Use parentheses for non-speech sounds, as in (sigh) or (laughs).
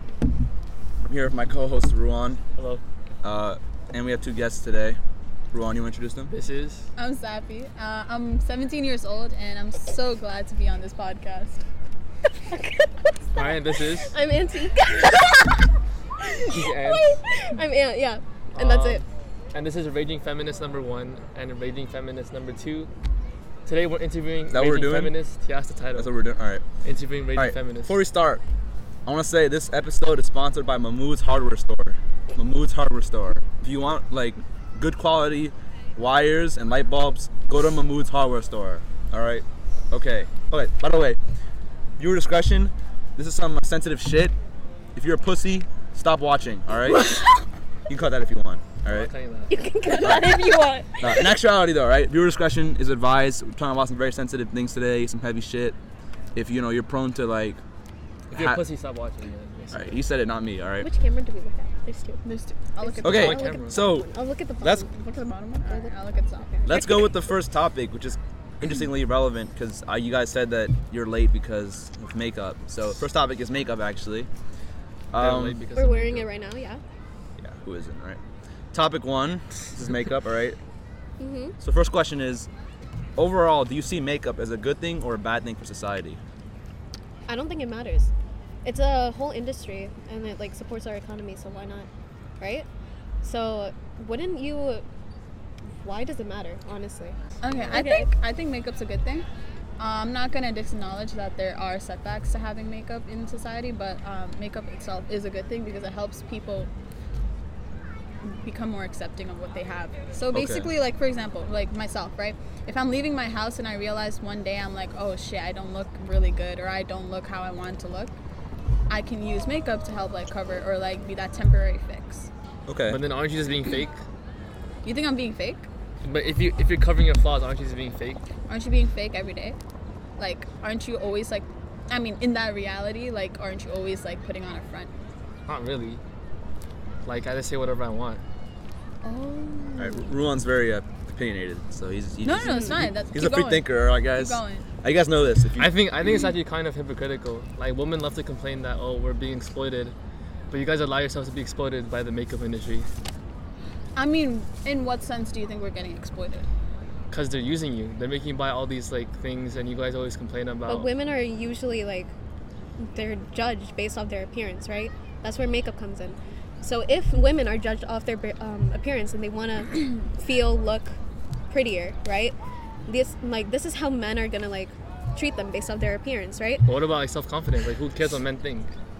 I'm here with my co-host Ruan, Hello. uh, and we have two guests today. Ruan, you introduce them. This is I'm Sappy. Uh, I'm 17 years old, and I'm so glad to be on this podcast. (laughs) Ryan. This is. I'm (laughs) Auntie. She's Ant. I'm Aunt, yeah. And that's Um, it. (laughs) And this is Raging Feminist number one and Raging Feminist number two. Today we're interviewing that what Raging we're doing? Feminist. Yeah, that's the title. That's what we're doing. All right, interviewing Raging all right. Feminist. Before we start, I want to say this episode is sponsored by Mahmood's Hardware Store. Mahmood's Hardware Store. If you want like good quality wires and light bulbs, go to Mahmood's Hardware Store. All right. Okay. Okay. By the way, viewer discretion. This is some sensitive shit. If you're a pussy, stop watching. All (laughs) right. you can cut that if you want. All I'm right. not cutting that. if you want. No, in actuality, though, right? Viewer discretion is advised. We're talking about some very sensitive things today, some heavy shit. If you know you're prone to like, If you're Ha- a pussy, stop watching. Yeah, all basically. right, he said it, not me. All right. Which camera do we look at? There's two. There's two. I'll look at Okay. the On bottom one. camera. So I'll look at the bottom. Let's- Look at the bottom one. All right, I'll look at Sappy. let's go with the first topic, which is interestingly relevant because uh, you guys said that you're late because of makeup. So first topic is makeup, actually. Definitely, Um, because We're I'm wearing it good. right now, yeah. yeah, who isn't? All right. Topic one this is makeup. All (laughs) right. Mm-hmm. So first question is, overall, do you see makeup as a good thing or a bad thing for society? I don't think it matters. It's a whole industry, and it like supports our economy. So why not, right? So wouldn't you? Why does it matter, honestly? Okay, I Okay. think I think makeup's a good thing. Uh, I'm not gonna acknowledge that there are setbacks to having makeup in society, but um, makeup itself is a good thing because it helps people become more accepting of what they have. So Okay. basically, like for example, like myself, right? If I'm leaving my house and I realize one day I'm like, oh shit, I don't look really good, or I don't look how I want to look, I can use makeup to help like cover or like be that temporary fix. Okay. But then aren't you just being fake? You think I'm being fake? But if you if you're covering your flaws, aren't you just being fake? aren't you being fake every day like aren't you always like i mean in that reality like aren't you always like putting on a front Not really. Like I just say whatever I want. oh All right, Ruan's very uh, opinionated, so he's, he's no no no it's fine that's He's keep a free going. thinker, all right, guys. going. Uh, You guys know this. If you, I think I think it's actually kind of hypocritical. Like women love to complain that oh we're being exploited, but you guys allow yourselves to be exploited by the makeup industry i mean in what sense do you think we're getting exploited because they're using you. They're making you buy all these like things, and you guys always complain about. But women are usually like they're judged based off their appearance, right? That's where makeup comes in. So if women are judged off their um, appearance and they want to (clears throat) feel look prettier, right? This like this is how men are gonna like treat them based off their appearance, right? But what about like self confidence? Like who cares what men think?